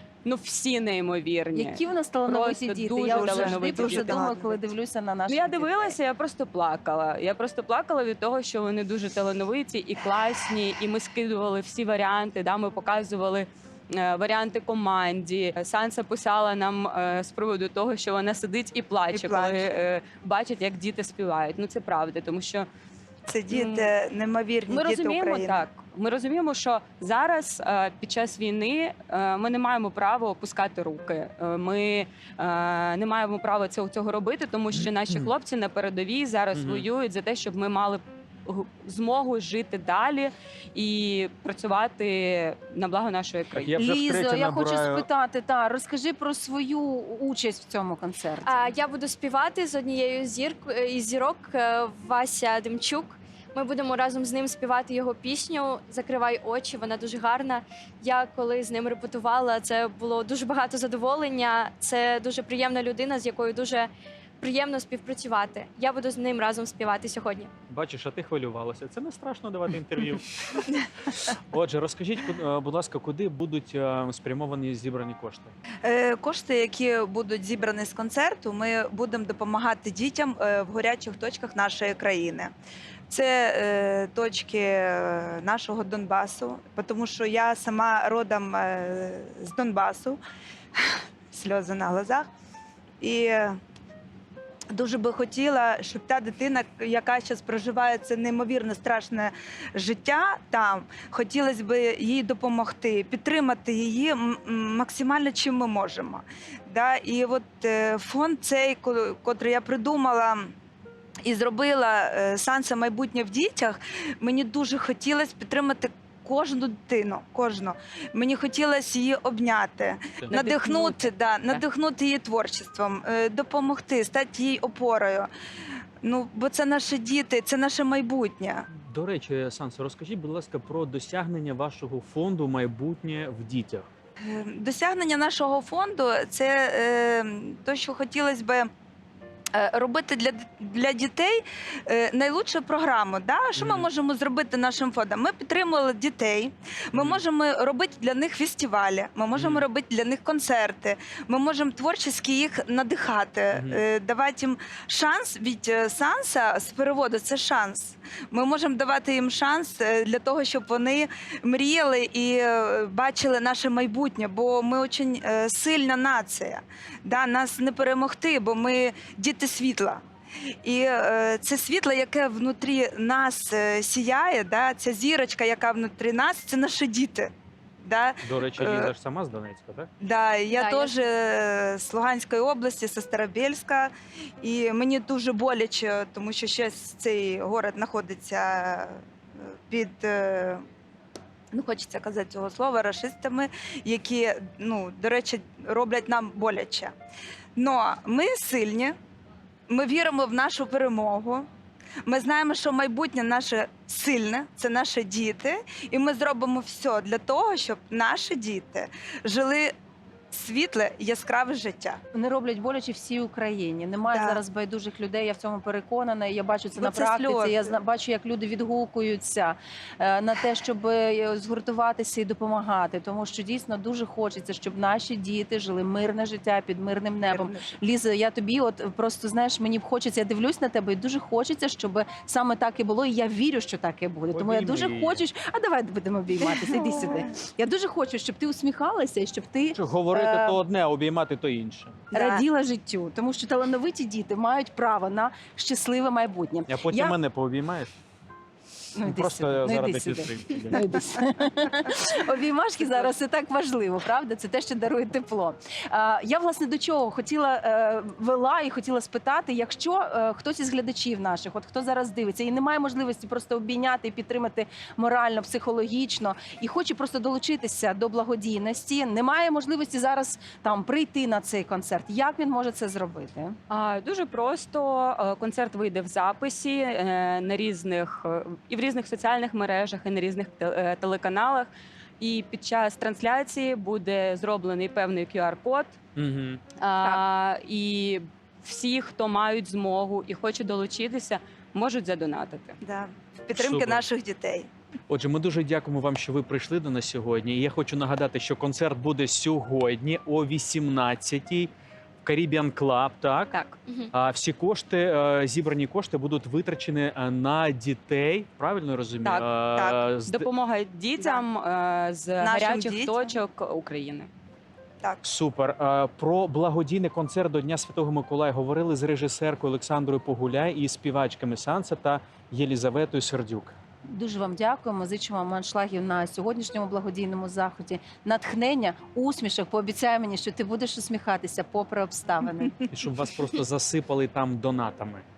ну всі неймовірні. Які в нас талановиті Просто діти? дуже я вже завжди талановиті про це діти. думаю, коли дивлюся на наші Ну, я дивилася, я просто плакала. Я просто плакала від того, що вони дуже талановиті і класні. І ми скидували всі варіанти. Да, ми показували. е, Варіанти команді Санса писала нам е, з приводу того, що вона сидить і плаче, І плаче. коли е, бачить, як діти співають. Ну це правда, тому що Це діти, неймовірні ми діти розуміємо України. так. Ми розуміємо, що зараз е, під час війни е, ми не маємо права опускати руки. Е, Ми не маємо права цього, цього робити, тому що наші хлопці на передовій зараз воюють за те, щоб ми мали змогу жити далі і працювати на благо нашої країни. Я вже Лізо, я хочу спитати, та розкажи про свою участь в цьому концерті. А я буду співати з однією зірк із зірок Вася Демчук. Ми будемо разом з ним співати його пісню Закривай очі. Вона дуже гарна. Я коли з ним репетувала, це було дуже багато задоволення. Це дуже приємна людина, з якою дуже приємно співпрацювати. Я буду з ним разом співати сьогодні. Бачиш, а ти хвилювалася. Це не страшно давати інтерв'ю. Отже, розкажіть, ку- е, будь ласка, куди будуть е, спрямовані зібрані кошти? Е, Кошти, які будуть зібрані з концерту, ми будемо допомагати дітям в гарячих точках нашої країни. Це е, точки е, нашого Донбасу, тому що я сама родом е, з Донбасу, сльози на глазах. І е, Дуже би хотіла, щоб та дитина, яка зараз проживає це неймовірно страшне життя там, хотілося б їй допомогти, підтримати її максимально чим ми можемо. Да? І от е, фонд цей, котрий я придумала. І зробила е, Санса майбутнє в дітях. Мені дуже хотілося підтримати кожну дитину, кожну. Мені хотілося її обняти, надихнути, да, надихнути її творчеством, е, допомогти, стати їй опорою. Ну, бо це наші діти, це наше майбутнє. До речі, Сансо, розкажіть, будь ласка, про досягнення вашого фонду майбутнє в дітях. Е, Досягнення нашого фонду це е, те, що хотілося би. Е, Робити для, для дітей е, найлучшу програму. Да? Що ми можемо зробити нашим фондом? Ми підтримували дітей, ми можемо робити для них фестивалі, ми можемо робити для них концерти, ми можемо творчески їх надихати, е, давати їм шанс від санса з переводу. Це шанс. Ми можемо давати їм шанс для того, щоб вони мріяли і бачили наше майбутнє, бо ми дуже сильна нація. Да, нас не перемогти, бо ми діти світла. І е, це світло, яке внутрі нас е, сіяє, да, ця зірочка, яка внутрі нас, це наші діти. Да? До речі, Е, Ліза ж сама з Донецька, так? Да, я Да, теж е, з Луганської області, з Старобільська, і мені дуже боляче, тому що ще цей город знаходиться під. е, Ну, хочеться казати цього слова, расистами, які, ну, до речі, роблять нам боляче. Но ми сильні, ми віримо в нашу перемогу. Ми знаємо, що майбутнє наше сильне, це наші діти, і ми зробимо все для того, щоб наші діти жили світле, яскраве життя. Вони роблять боляче всій Україні. Немає Да. зараз байдужих людей. Я в цьому переконана. і Я бачу це Бо на це практиці. сльози. Я зна- бачу, як люди відгукуються е, на те, щоб е, згуртуватися і допомагати. Тому що дійсно дуже хочеться, щоб наші діти жили мирне життя під мирним небом. Ліза, я тобі, от просто знаєш, мені б хочеться, я дивлюсь на тебе, і дуже хочеться, щоб саме так і було. І я вірю, що так і буде. Тому я Обійми дуже її. хочу. А давай будемо обійматися. Іди сюди. Я дуже хочу, щоб ти усміхалася і щоб ти Що говорити Е, то одне, а обіймати то інше. Раділа життю, тому що талановиті діти мають право на щасливе майбутнє. А потім Я- мене пообіймаєш. Ну, Просто сюди, ну, заради підтримки. Ну. Обіймашки зараз це так важливо, правда? Це те, що дарує тепло. А, я власне до чого хотіла е, вела і хотіла спитати, якщо е, хтось із глядачів наших, от хто зараз дивиться, і немає можливості просто обійняти і підтримати морально, психологічно, і хоче просто долучитися до благодійності, немає можливості зараз там прийти на цей концерт. Як він може це зробити? А, Дуже просто Е, концерт вийде в записі е, на різних е, і в різних соціальних мережах, і на різних те- е, телеканалах. І під час трансляції буде зроблений певний QR-код. Мгм. А, і всі, хто мають змогу і хочуть долучитися, можуть задонатити. Да. В підтримки Супер. наших дітей. Отже, ми дуже дякуємо вам, що ви прийшли до нас сьогодні. І я хочу нагадати, що концерт буде сьогодні о 18-й в Caribbean Club, так? Так. А всі кошти, е, зібрані кошти будуть витрачені е, на дітей. Правильно я розумію? Так, Е, так. з- Допомога дітям е, з гарячих дітям. точок України. Так. Супер. Е, Про благодійний концерт до Дня Святого Миколая говорили з режисеркою Олександрою Погуляй і співачками Санса та Єлізаветою Сердюк. Дуже вам дякуємо. Зичимо вам аншлагів на сьогоднішньому благодійному заході. Натхнення, усмішок. Пообіцяй мені, що ти будеш усміхатися попри обставини. І щоб вас просто засипали там донатами.